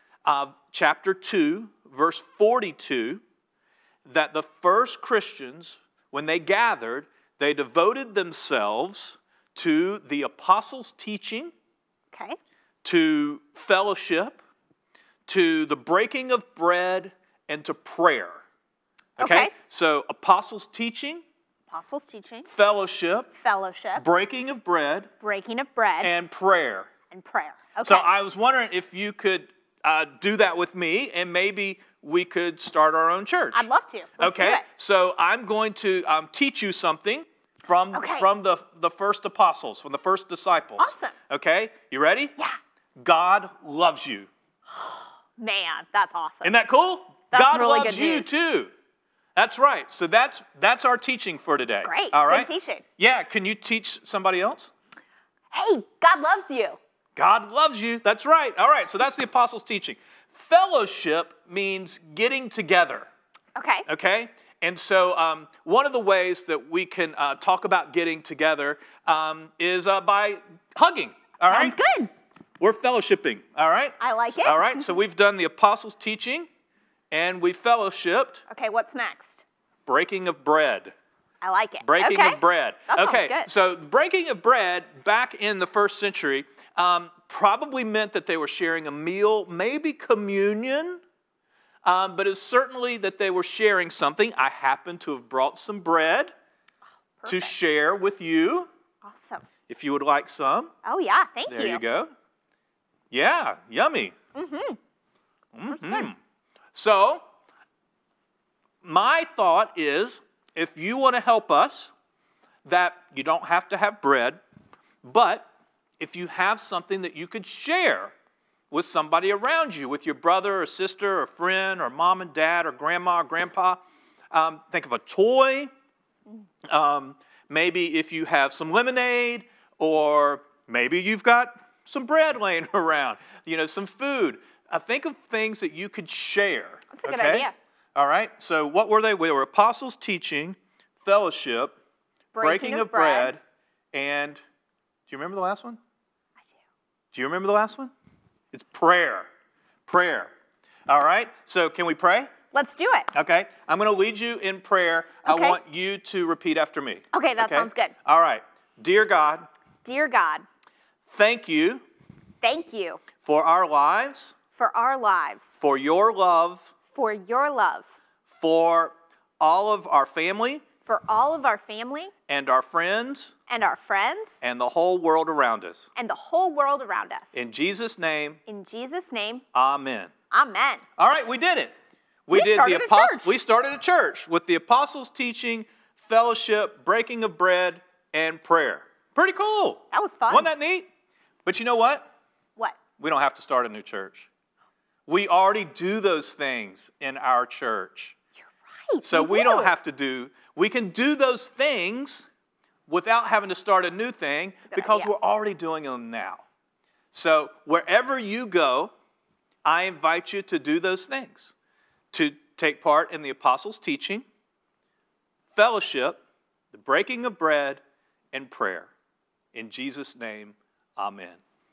uh, chapter 2, verse 42, that the first Christians, when they gathered, they devoted themselves to the apostles' teaching Okay. To fellowship, to the breaking of bread, and to prayer. Okay. okay. So apostles' teaching. Apostles' teaching. Fellowship. Fellowship. Breaking of bread. Breaking of bread. And prayer. And prayer. Okay. So I was wondering if you could uh, do that with me, and maybe we could start our own church. I'd love to. Let's okay. So I'm going to um, teach you something from, okay. from the, the first apostles, from the first disciples. Awesome. Okay, you ready? Yeah. God loves you. Man, that's awesome. Isn't that cool? That's God really loves you news. too. That's right. So that's that's our teaching for today. Great. All right. Good teaching. Yeah. Can you teach somebody else? Hey, God loves you. God loves you. That's right. All right. So that's the apostles' teaching. Fellowship means getting together. Okay. Okay. And so, um, one of the ways that we can uh, talk about getting together um, is uh, by hugging. All right? Sounds good. We're fellowshipping. All right? I like it. All right. So, we've done the apostles' teaching and we fellowshipped. Okay, what's next? Breaking of bread. I like it. Breaking okay. of bread. That okay, good. so breaking of bread back in the first century um, probably meant that they were sharing a meal, maybe communion, um, but it's certainly that they were sharing something. I happen to have brought some bread oh, to share with you. Awesome. If you would like some. Oh, yeah, thank there you. There you go. Yeah, yummy. Mm-hmm. Mm-hmm. So, my thought is if you want to help us, that you don't have to have bread, but if you have something that you could share with somebody around you, with your brother or sister or friend or mom and dad or grandma or grandpa. Um, think of a toy. Um, maybe if you have some lemonade, or maybe you've got some bread laying around, you know, some food. Uh, think of things that you could share. That's a good idea. All right. So, what were they? They were apostles' teaching, fellowship, breaking, breaking of, of bread, bread, and do you remember the last one? I do. Do you remember the last one? It's prayer. Prayer. All right? So, can we pray? Let's do it. Okay. I'm going to lead you in prayer. Okay. I want you to repeat after me. Okay, that sounds good. All right. Dear God, Dear God, thank you thank you for our lives, for our lives, for your love, for your love, for all of our family, for all of our family and our friends and our friends and the whole world around us. and the whole world around us. In Jesus' name, In Jesus' name, amen. amen. All right, we did it. We did the a church. We started a church with the apostles' teaching, fellowship, breaking of bread, and prayer. Pretty cool. That was fun. Wasn't that neat? But you know what? What? We don't have to start a new church. We already do those things in our church. You're right. So we, do. don't have to do, we can do those things without having to start a new thing a because idea. we're already doing them now. So wherever you go, I invite you to do those things to take part in the apostles' teaching, fellowship, the breaking of bread, and prayer. In Jesus' name, amen.